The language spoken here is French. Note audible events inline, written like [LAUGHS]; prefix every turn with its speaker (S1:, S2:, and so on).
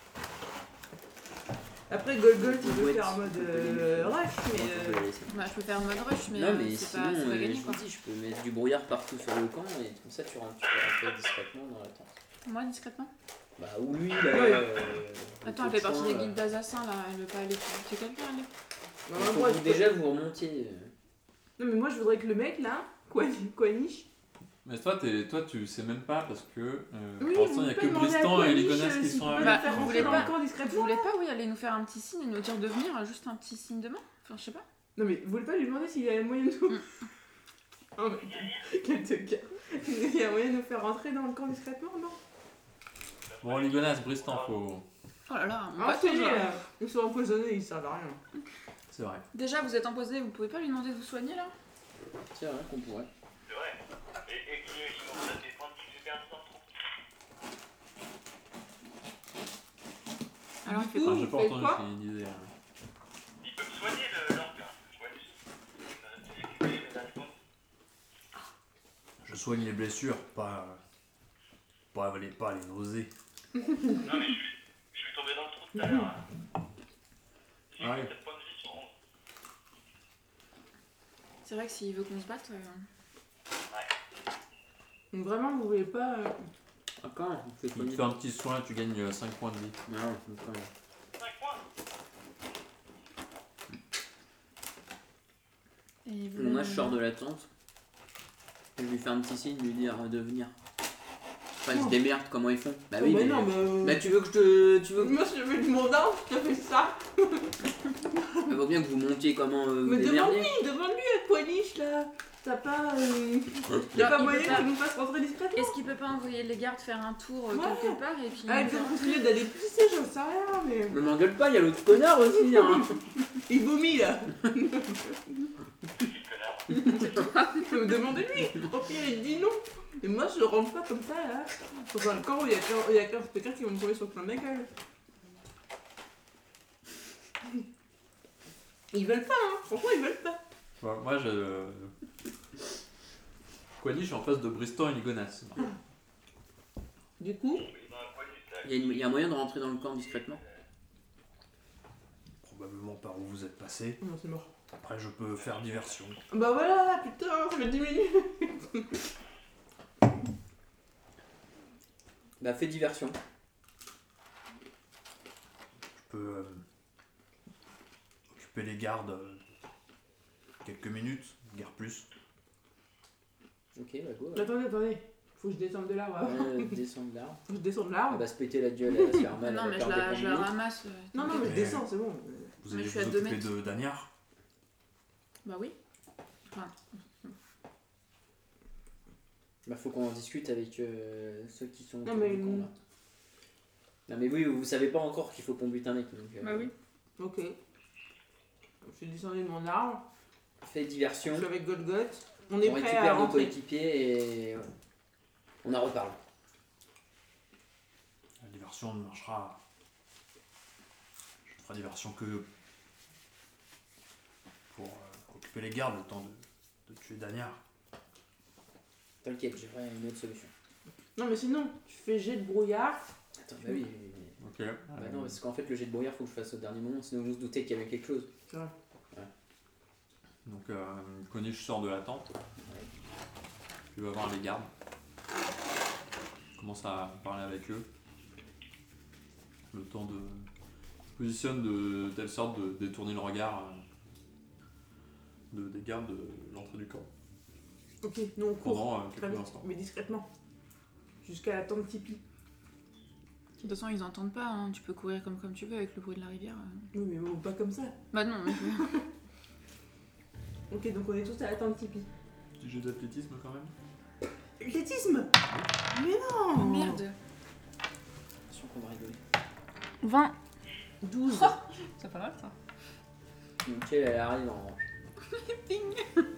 S1: Après, Golgol, tu veux
S2: Ouais,
S1: faire en
S2: tu
S1: mode
S2: peux
S1: euh,
S2: pas les-
S1: rush, mais.
S2: tu peux
S1: euh,
S2: les laisser.
S3: Bah, je peux faire mode rush, mais,
S2: non,
S3: euh,
S2: mais
S3: c'est
S2: sinon,
S3: pas, c'est pas
S2: euh,
S3: gagné
S2: je
S3: quoi.
S2: vous dis, je peux mettre du brouillard partout sur le camp et comme ça tu rentres, tu peux rentrer discrètement dans la tente.
S3: Moi, discrètement.
S2: Bah, ou lui, là.
S1: Ouais.
S2: euh,
S3: Attends,
S2: le euh,
S3: elle fait
S2: cochon,
S3: partie des
S2: là.
S3: guides d'assassins là. Elle veut pas aller. C'est quelqu'un, elle
S1: non,
S2: Il
S1: non,
S2: faut
S1: Ah, moi,
S2: que
S1: je-
S2: vous- déjà vous remontiez. euh,
S1: non, mais moi je voudrais que le mec là, quoi, quoi niche
S4: Mais toi, t'es- toi, tu sais même pas parce que euh,
S1: Oui,
S4: pour l'instant,
S1: vous
S4: il n'y a que
S1: pouvez demander à
S4: Bristan et
S1: Quaniche,
S4: Ligonas
S1: euh,
S4: qui
S1: s'il
S4: sont
S1: peut
S4: avec
S3: Bah,
S1: le faire
S3: vous
S1: rentrer
S3: voulez
S1: dans
S3: pas
S1: le camp
S3: Vous
S1: discrètement
S3: voulez pas, oui, aller nous faire un petit signe et nous dire de venir, euh, juste un petit signe demain Enfin, je sais pas.
S1: Non, mais vous voulez pas lui demander s'il y a moyen de
S3: [LAUGHS]
S1: nous.
S3: Mm.
S1: Ah, mais quel de gars. Il y a moyen de nous faire rentrer dans le camp discrètement, non
S4: Bon, Ligonas, Bristan, faut.
S3: Oh là là, on
S1: Ah,
S3: va
S1: c'est
S3: tous, là.
S1: euh, Ils sont empoisonnés, ils servent à rien.
S4: C'est vrai.
S3: Déjà, vous êtes emposé, vous pouvez pas lui demander de vous soigner là
S2: Tiens, hein, qu'on pourrait.
S5: C'est vrai. Et, et qu'il il nous donne des points de super dans le trou.
S3: Alors, il fait
S4: Ah,
S1: Ouh,
S3: quoi
S4: J'ai
S1: vous
S4: pas
S1: faites
S4: entendu
S1: quoi
S4: ce qu'il disait. hein.
S5: Il peut me soigner le l'orque. hein. Ouais, je- euh, mais là, je pense-
S6: Je soigne les blessures, pas, pas, les, pas les nausées.
S5: Non, mais je, suis- je suis tombé dans le trou tout à l'heure. hein. J'ai
S4: Ah oui.
S5: eu sept points de vie sur onze.
S3: C'est vrai que s'il veut qu'on se batte. euh,
S1: Donc vraiment, vous voulez pas. euh,
S2: Ah, quand même, on fait
S4: Tu te fais
S2: combien
S4: un petit soin, tu gagnes 5 points de vie.
S2: Non, on fait quand même.
S5: Cinq points.
S3: et il
S2: Donc,
S3: veut-
S2: Moi, je sors de la tente. Je lui fais un petit signe, lui dire euh, de venir. Enfin, ils se
S1: Non.
S2: démerdent, comment ils font Bah
S1: Mmh. oh,
S2: oui,
S1: bah
S2: mais-
S1: non, mais. euh,
S2: Bah, tu veux que je te. Tu veux que-
S1: Moi, si je veux mon arbre, je te fais ça.
S2: Il vaut bien que vous montiez comment euh, vous
S1: Mais
S2: démerdez.
S1: Demande-lui à Poiniche là. T'as pas. Euh...
S3: Non,
S1: Y'a pas
S3: il peut
S1: moyen
S3: pas.
S1: qu'il nous fasse rentrer
S3: euh,
S1: discrètement.
S3: Est-ce qu'il peut pas envoyer les gardes faire un tour euh,
S1: Ouais.
S3: quelque part et puis.
S1: Ah,
S3: nous
S1: il peut
S3: faire
S1: nous
S3: rentrer
S1: prier d'aller pisser, j'en sais rien, mais.
S2: Ne m'engueule pas, il y a l'autre connard
S1: [LAUGHS]
S2: aussi. Hein.
S1: Il vomit là.
S5: Petit connard.
S1: peux me demander lui. Au pire, il dit non. Et moi, je rentre pas comme ça, là. Dans un camp où il y a 15 il y a 15 pétards qui vont me tomber sur le plein de la gueule. Ils veulent pas, hein. Franchement, ils veulent pas.
S4: Enfin, moi, je. Quoi dit, je suis en face de Bristan et Ligonas.
S1: Du coup,
S2: Il y, a une- il y a un moyen de rentrer dans le camp discrètement.
S6: Probablement par où vous êtes passé.
S1: oh non, c'est mort.
S6: Après, je peux faire diversion.
S1: Bah voilà, putain, je le diminue.
S2: Bah, fais diversion.
S6: Je peux euh, occuper les gardes euh, quelques minutes, guère plus.
S2: Ok, bah go. ouais.
S1: Attendez, attendez. Faut que je descende de l'arbre. avant.
S2: Ouais, descends de l'arbre.
S1: Faut que je descende de
S2: Elle
S1: l'arbre.
S2: va se péter la gueule, elle va se faire
S3: Ah
S2: mal.
S3: non,
S2: elle va
S3: mais je
S2: perdre
S3: la,
S2: des points
S3: je
S2: de
S3: la
S2: vie.
S3: ramasse. euh,
S1: Non, non, mais je
S6: Mais-
S1: descends, c'est bon.
S6: Vous
S3: Mais je
S6: allez vous
S3: suis à deux
S6: occuper
S3: mètres.
S6: de Danyar
S3: Bah oui. Enfin,
S2: Bah, faut qu'on en discute avec euh, ceux qui sont
S1: Non,
S2: autour
S1: mais-
S2: du camp, là. Non, mais oui, vous savez pas encore qu'il faut qu'on bute un mec. donc, euh,
S3: bah oui.
S1: Ok. Je suis descendu de mon arbre.
S2: Fais diversion.
S1: Je suis avec Golgoth. On est
S2: On
S1: prêt à
S2: récupère nos
S1: rentrer.
S2: coéquipiers et on en reparle.
S6: La diversion ne marchera. Je ne ferai diversion que pour euh, occuper les gardes le temps de, de tuer Danyar.
S2: T'inquiète, j'ai pas une autre solution.
S1: Non, mais sinon, tu fais jet de brouillard.
S2: Attends, bah oui. oui, oui.
S4: Ok.
S2: Bah non, parce qu'en fait, le jet de brouillard, faut que je fasse au dernier moment, sinon on se doutait qu'il y avait quelque chose.
S1: C'est vrai.
S4: Donc, euh, Konish sort de la tente. Tu vas voir les gardes. Commence à parler avec eux. Le temps de. Je positionne de telle sorte de détourner le regard euh, de, des gardes de l'entrée du camp
S1: Ok, nous on court.
S4: pendant euh,
S1: Très
S4: quelques
S1: vite,
S4: instants.
S1: mais discrètement. Jusqu'à la tente Tipeee.
S3: De toute façon, ils entendent pas. hein. Tu peux courir comme, comme tu veux avec le bruit de la rivière. euh.
S1: Oui, mais bon, pas comme ça.
S3: Bah non. mais-
S1: Ok, donc on est tous à la tente Tipeee.
S4: Petit jeu d'athlétisme quand même.
S1: Athlétisme Mais non
S3: Oh, [LAUGHS] merde.
S2: Attention qu'on va rigoler.
S3: 20.
S1: 12.
S3: C'est pas mal ça.
S2: Ok, elle arrive en.